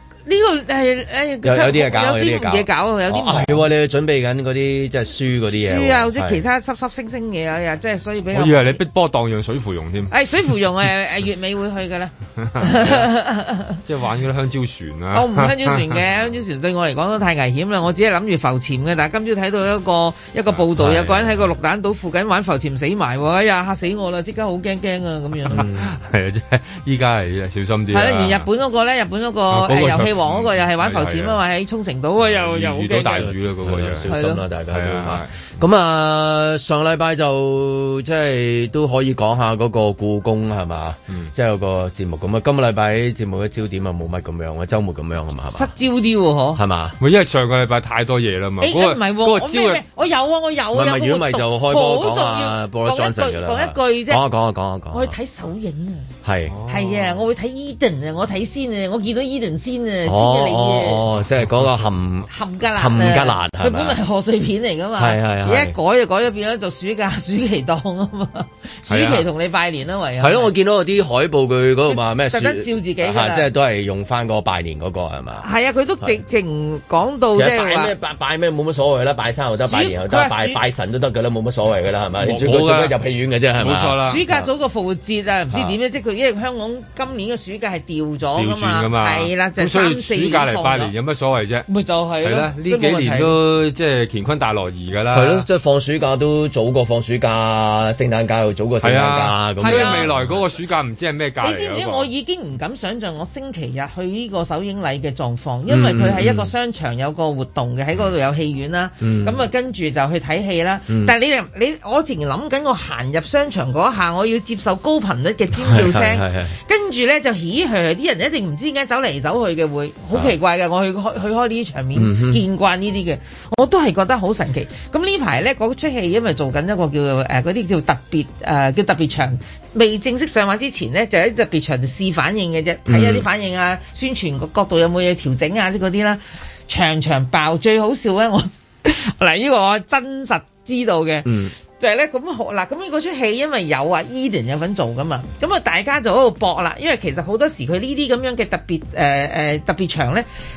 呢個係誒有有啲嘢搞，有啲嘢搞，有啲哦係忙喎，你去準備緊嗰啲即係書嗰啲嘢喎。書啊，或者係其他濕濕星星嘢啊，又即係所以比較我以。為你逼波盪漾水芙蓉添，誒水芙蓉啊 誒誒月尾會去㗎啦，即係玩嗰啲香蕉 船我啊。哦唔香蕉船嘅， 香蕉船對我嚟講都太危險啦，我只係諗住浮潛嘅，但係今朝睇到一個一個報道，係有個人喺個綠蛋島附近玩浮潛死埋喎，哎呀嚇死我啦，即刻好驚驚啊 咁樣。 嗯係啊，即係依家係小心啊啲啊係啦。啦，而日本嗰個咧，日本嗰個啊嗰個誒就遊戲王嗰嗯個又係玩浮潛啊嘛，喺沖繩島啊，又遇又好遇到驚大嘅。雨啦，嗰個係又啊小係心啦，大家都啊。咁啊，上禮拜就即係都可以講下嗰個故宮係嘛，嗯即係有個節目咁啊。今個禮拜節目嘅焦點啊冇乜咁樣啊，週末咁樣啊嘛係失嘛，焦啲喎，嗬。係嘛？咪因為上個禮拜太多嘢啦嘛，誒，嗰個唔係喎，嗰我個咩朝咩，我有啊，我有唔啊，係，如果唔係就開波講下好 Boris 重 Johnson 要。講㗎一句，啦，哦講下講一句啫。講下講下講下。我去睇首映啊，係。係啊，我會睇 Eden 啊，我睇先啊，我見到 Eden 先啊，哦先啊你啊。哦哦，即係嗰 個含冚家冚爛，家辣係佢咪啊本來係賀歲片嚟噶嘛，係係係而家改就改咗變咗做暑假 暑期檔啊嘛，暑係啊期同你拜年啦，唯有係咯，我見到有啲海報佢嗰度話咩？特登笑自己㗎啦啊即係都係用翻個拜年嗰個係嘛？係啊，佢都直情講到其即實係拜話咩。拜拜咩冇乜所謂啦，拜山又得，鼠拜年又得，佢話拜鼠拜神都得㗎啦，冇乜所謂㗎啦，係咪？你最冇多㗎最多入戲院嘅啫，係咪？冇錯啦。暑假早個復活節啊，唔知點咧，即係佢因為香港今年嘅暑假係調咗調噶轉噶嘛，嘛，係啦，就咁所以三四暑假嚟拜年月有乜所謂啫？放咗咪就係係咯啦，呢幾年都即係乾坤大挪移㗎啦。係咯，即係放暑假都早過放暑假，聖誕假又早過聖誕係啊，假咁咁所以樣。未來嗰個暑假唔知係咩假嚟你㗎知唔嗰知個我已經唔敢想像我星期日去呢個首映禮嘅狀況，因為嗯佢喺一個商場有個活動嘅，喺嗰度有戲院啦，嗯咁啊跟住就去睇戲啦。但係你你我之前諗緊我行入商場嗰下，我要接受高頻率 嘅尖叫係係係係聲，跟住咧就起嘘，啲人一定唔知點解走嚟走去嘅會，好奇怪嘅。我去開去開呢啲場面，見慣呢啲嘅，我都係覺得好神奇。咁呢排咧嗰出戲因為做緊一個叫做誒嗰啲叫特別誒、呃叫特別場。未正式上畫之前呢，就喺特別場試反應嘅啫，睇下啲反應啊，宣傳個角度有冇嘢調整啊，即嗰啲啦，場場爆最好笑咧！我 嗱呢個我真實知道嘅，嗯就係咧咁好嗱，咁嗰出戲因為有啊 Eden 有份做噶嘛，咁啊大家就喺度搏啦，因為其實好多時佢呢啲咁樣嘅特別誒誒、呃特別場咧，